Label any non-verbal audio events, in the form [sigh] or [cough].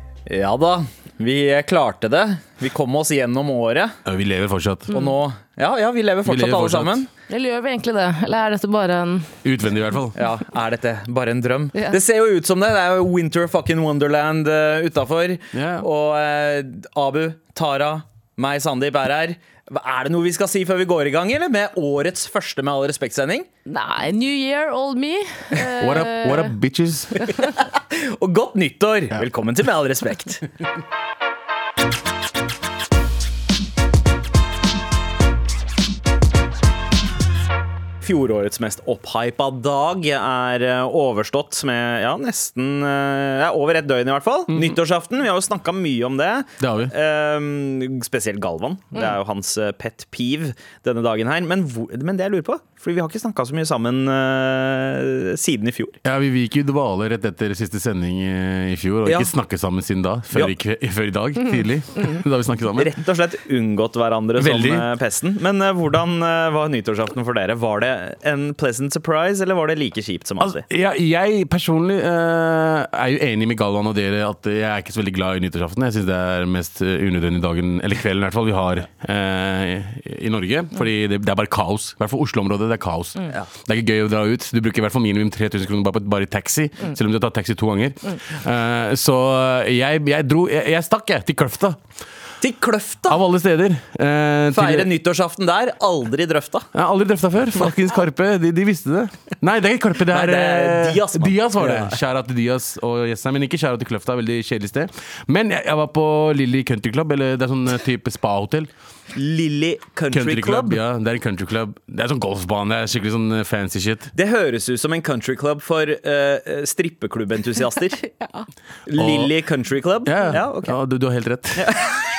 Ja da, vi klarte det. Vi kom oss gjennom året, Ja, vi lever fortsatt. og nå Ja, ja, vi lever Mm. fortsatt, Mm. lever alle fortsatt. sammen. Eller gjør vi egentlig det? Eller er dette bare en Utvendig i hvert fall. Ja, Er dette bare en drøm? Ja. Det ser jo ut som det. Det er jo Winter fucking Wonderland uh, utafor. Ja. Og eh, Abu, Tara, meg, Sandeep er her. Hva- Er det noe vi skal si før vi går i gang, eller? Med årets første Med all respekt-sending. Nei, New Year, old me. Eh, What up, what up [laughs] bitches? Og godt nyttår! Velkommen til Med all respekt. [laughs] Fjorårets mest opphypa dag er eh, overstått med ja, nesten eh, ja, over et døgn, i hvert fall. Nyttårsaften. Vi har jo snakka mye om det. Mhm. Det har vi. Mm. Ehm, spesielt Galvan. Det er jo hans eh, pet peeve denne dagen her. Men, hvor, men det jeg lurer på, Fordi vi har ikke snakka så mye sammen eh, siden i fjor. Ja, Vi gikk jo i dvale rett etter siste sending eh, i fjor, og Ja. ikke snakket sammen siden da. Før, Ja. Mm. i, kve- før i dag, tidlig. [laughs] Da vi snakket sammen. Rett og slett unngått hverandre Veldig. som eh, pesten. Men eh, hvordan eh, var nyttårsaften for dere? Var det en pleasant surprise, eller var det like kjipt som Altså, alltid? jeg, jeg personlig eh, er jo enig med Galvan og dere at jeg er ikke så veldig glad i nyttårsaften. Jeg syns det er mest eh, unødvendige dagen, eller kvelden i hvert fall, vi har eh, i Norge. Fordi det, det er bare kaos. I hvert fall Oslo-området, det er kaos. Det er ikke gøy å dra ut. Du bruker i hvert fall minimum 3000 kroner bare, på, bare i taxi, selv om du har tatt taxi to ganger. Eh, så jeg, jeg dro Jeg, jeg stakk, jeg, til Kløfta. Til Kløfta! Av alle steder. eh, til- Feire nyttårsaften der, aldri drøfta. jeg har aldri drøfta før. Fuckings Karpe, de, de visste det. Nei, det er ikke Karpe, det er, Nei, det er eh, Diaz, mann. Diaz var det. Ja. Skjæra til Diaz og gjestene, men ikke skjæra til Kløfta. Veldig kjedelig sted. Men jeg, jeg var på Lilly Country Club, eller det er sånn eh, type spahotell. Lilly Country, Country Club. Club, ja, det er en country club. Det er sånn golfbane, det er skikkelig sånn eh, fancy shit. Det høres ut som en country club for uh, strippeklubbentusiaster. [laughs] Lilly Country Club? Ja, ja. ja ok. ja du, du har helt rett.